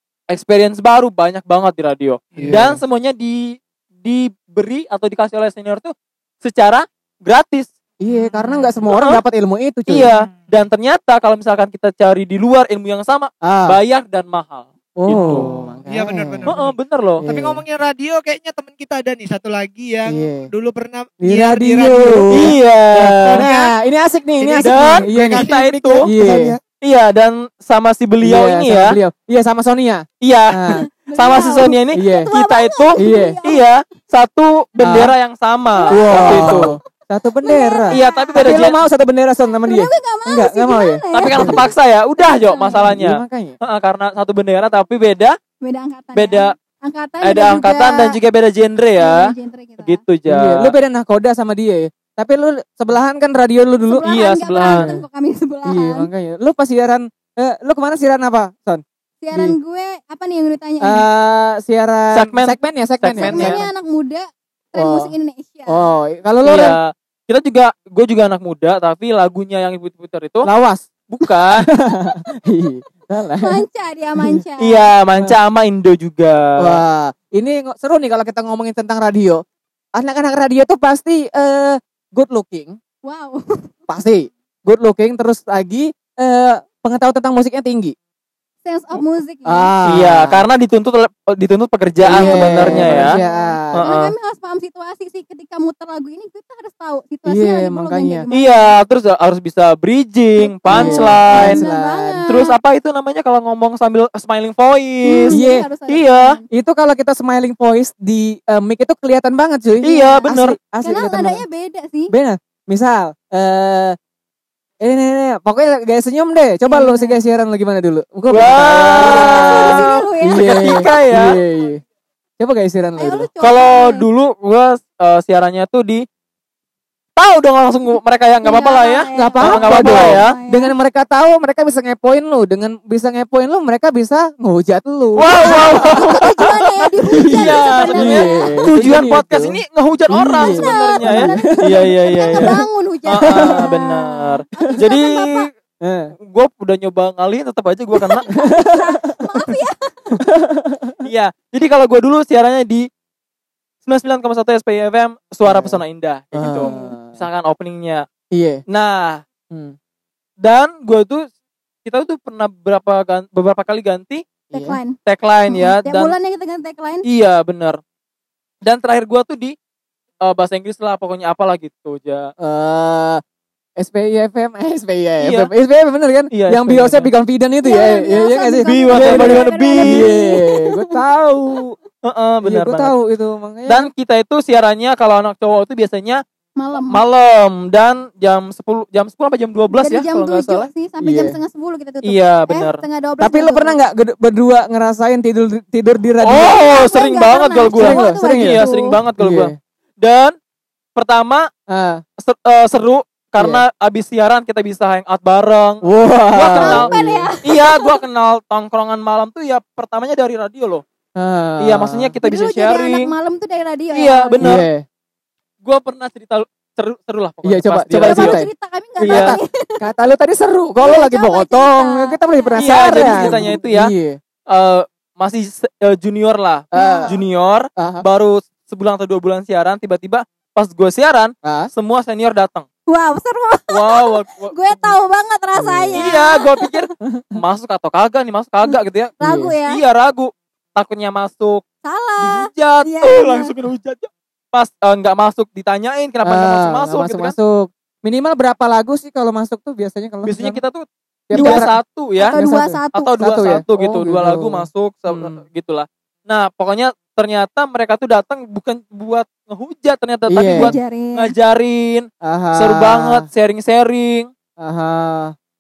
experience baru banyak banget di radio. Iya. Dan semuanya di diberi atau dikasih oleh senior tuh secara gratis. Iya, karena nggak semua orang Uh-uh. dapat ilmu itu, cuy. Iya, dan ternyata kalau misalkan kita cari di luar ilmu yang sama, Ah, bayar dan mahal. oh, gitu. makanya. Iya, benar-benar. Heeh, bener loh. Iya. Tapi ngomongin radio kayaknya temen kita ada nih satu lagi yang Iya. dulu pernah Di nyiar radio. Iya. Nah, ini asik nih, ini Ini asik. dan nih. Iya, nih. kita itu, Iya. Misalnya, iya dan sama si gitu, beliau Iya, ini sama ya. Beliau. Iya, sama Sonia. Iya, Ah, sama si Sonia ini iya. kita itu Iya. iya satu bendera yang sama waktu itu. Wow. Satu bendera. Iya, tapi beda Tapi lo jen- mau satu bendera Son sama dia? Kenapa gak mau Enggak, sih? nggak mau ya? Gimana Tapi kan terpaksa ya. Udah, Jo, Iya, masalahnya. makanya. Heeh, karena satu bendera tapi beda, Beda angkatan. beda ya. Angkatan. ada angkatan dan juga beda genre ya. Gitu, Iya, Ja. lu beda nakoda sama dia ya. Tapi lu sebelahan kan radio lu dulu. Iya, sebelahan. Kami sebelahan. Iya, makanya. Lu pas siaran eh, lu kemana siaran apa, Son? Siaran gue apa nih yang lu tanya? Eh, siaran Segmen. segmen ya, segmen, Segmen, ya. Segmennya anak muda tren Oh. musik Indonesia. Oh, kalau lu Ren, Iya. Kita juga gue juga anak muda, tapi lagunya yang ibu putar itu lawas. bukan. Ih, salah. Manca dia manca. iya, Manca sama Indo juga. Wah, ini ngo- seru nih kalau kita ngomongin tentang radio. Anak-anak radio tuh pasti eh good looking, Wow. pasti good looking terus lagi eh pengetahuan tentang musiknya tinggi. Sense of music ya. Ah. Iya, karena dituntut oleh- dituntut pekerjaan Iya, sebenarnya ya. pekerjaan. Karena Heeh. kami harus paham situasi sih ketika muter lagu ini kita harus tahu situasinya Iya, lagi mau makanya. kayak gimana. Iya, terus harus bisa bridging, Iya, Punchline. punchline, Bener banget. terus apa itu namanya kalau ngomong sambil smiling voice. Iya. Hmm, harus ada Iya. punchline. Itu kalau kita smiling voice di eh, mic itu kelihatan banget cuy. Iya, bener. Asli, asli Karena kelihatan nadanya banget. beda sih. Bener. Misal eh ini, ini, ini, pokoknya gaya senyum deh. Coba Iya. lu sih gaya siaran lu gimana dulu? Gua Wah. pengen tahu. Sini dulu ya. Iya. Seketika ya. Iya, iya. Coba gaya siaran lu Ayo dulu. lu coba Kalau deh. dulu gua eh, siarannya tuh di tahu dong langsung gua- mereka ya nggak apa-apa lah Iya, ya. Nggak apa-apa Nggak apa-apa lah ya. Dengan mereka tahu, mereka bisa ngepoin lu. Dengan bisa ngepoin lu, mereka bisa ngehujat lu. Wow, wow, wow. tujuannya ya dihujat Iya, sebenarnya. sebenarnya. kan? Tujuan podcast ini ngehujat Iya. orang Benar, sebenarnya ya. benar. Iya, iya, iya, Kan iya. kebangun hujan. Ah, ah, benar. Jadi Eh, gua udah nyoba ngalihin tetap aja gua kena. Maaf ya. Iya. Jadi kalau gua dulu siarannya di 99,1 SPFM Suara Iya. Pesona Indah kayak gitu. eh, Misalkan openingnya. Iya. Nah, Hmm, dan gue tuh kita tuh pernah berapa gan- beberapa kali ganti iya. Tagline. tagline ya Tiap dan bulan Hmm, yang kita ganti tagline. iya bener dan terakhir gue tuh di eh, bahasa Inggris lah pokoknya apalah gitu ja Eh, SPIFM, eh, Iya. SPIFM, SPIFM bener kan? Iya, Yang biosnya SPIFM. be confident itu Iya, ya, iya Beyonce iya nggak sih? be Be what confident. everybody wanna be. Iya, gue tahu, Heeh, Iya, bener gue banget tahu itu makanya. dan kita itu siarannya kalau anak cowok itu biasanya Malam. malam dan jam 10 jam 10 apa jam 12 Dari ya jam kalau nggak 7 salah sih sampai jam Iya. setengah 10 kita tutup. iya Eh, bener setengah 12. Tapi lo pernah Iya, nggak ged- berdua ngerasain tidur tidur di radio? oh Gue sering nggak banget pernah. kalau gue Sering loh, sering iya ya? sering banget kalau Iya. gue dan pertama Ah, ser- eh, seru karena Iya. abis siaran kita bisa hangout bareng Wow. Gua kenal. Sampai ya. iya, gua kenal tongkrongan malam tuh ya pertamanya dari radio loh. Ah. Iya, maksudnya kita Jadi bisa lu jadi anak sharing. malam tuh dari radio. ya? Iya, bener. Iya. Gua pernah cerita lu- seru seru lah Iya, pokoknya. coba, pas dia coba Coba radio. lu ceritain. cerita kami enggak Iya. tahu. nih. Kata lu tadi seru. Kalau lu Iya, lagi coba potong, cerita. kita mulai Iya, Iya, penasaran. jadi ceritanya itu ya Iya. eh, masih se- eh, junior lah. Ah, Junior ah, baru sebulan atau dua bulan siaran tiba-tiba pas gue siaran ah. semua senior datang. Wow, seru. Wow, wa- wa- Gue tahu banget rasanya. Iya, gua pikir masuk atau kagak nih, masuk kagak gitu ya. Lagu ya. Iya, ragu. Takutnya masuk Salah. dihujat Iya, tuh, benar. langsung dihujat ya. pas eh, nggak masuk ditanyain kenapa Ah, nggak masuk nggak masuk gitu kan masuk-masuk. Minimal berapa lagu sih kalau masuk tuh biasanya kalau biasanya misalnya kita tuh tiap dua daerah- satu ya Atau Yang dua satu. satu. atau dua Satu satu, ya? Oh, gitu dua gitu. lagu masuk se- Hmm. gitulah nah pokoknya ternyata mereka tuh datang bukan buat ngehujat ternyata tapi Iya. Ah. buat Ajarin. ngajarin Aha. seru banget sharing sharing Aha.